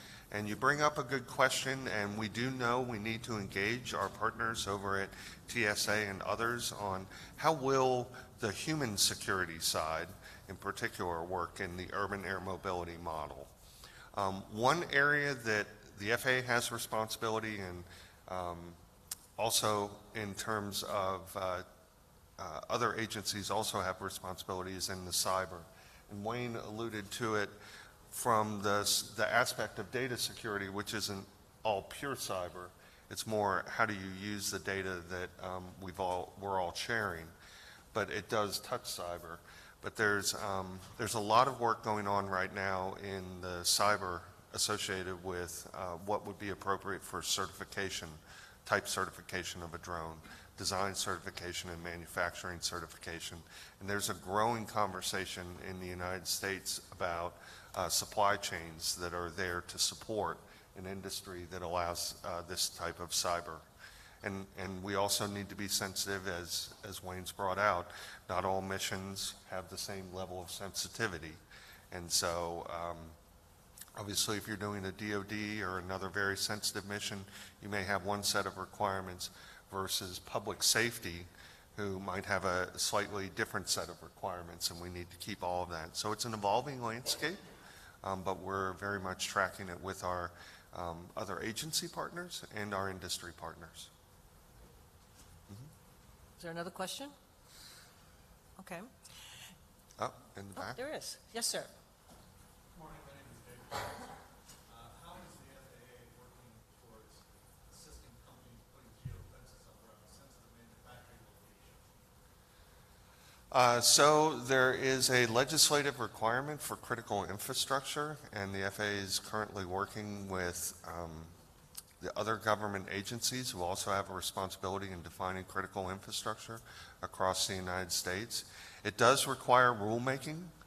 And you bring up a good question, and we do know we need to engage our partners over at TSA and others on how will the human security side, in particular, work in the urban air mobility model. Um, One area that the FAA has responsibility and um, also in terms of uh, uh, other agencies also have responsibilities in the cyber. And Wayne alluded to it from the, the aspect of data security, which isn't all pure cyber. It's more, how do you use the data that um, we've all, we're all sharing? But it does touch cyber. But there's, um, there's a lot of work going on right now in the cyber associated with uh, what would be appropriate for certification, type certification of a drone design certification and manufacturing certification. And there's a growing conversation in the United States about uh, supply chains that are there to support an industry that allows uh, this type of cyber. And, and we also need to be sensitive, as, as Wayne's brought out, not all missions have the same level of sensitivity. And so, um, Obviously, if you're doing a DOD or another very sensitive mission, you may have one set of requirements versus public safety, who might have a slightly different set of requirements, and we need to keep all of that. So it's an evolving landscape, um, but we're very much tracking it with our um, other agency partners and our industry partners. Is there another question? Okay. Up in the Oh, back. there is. Yes, sir. Morning, my name is Dave. Uh, how is the FAA working towards assisting companies putting geofences up around sensitive manufacturing locations? Uh, So there is a legislative requirement for critical infrastructure, and the FAA is currently working with um, the other government agencies who also have a responsibility in defining critical infrastructure across the United States. It does require rulemaking,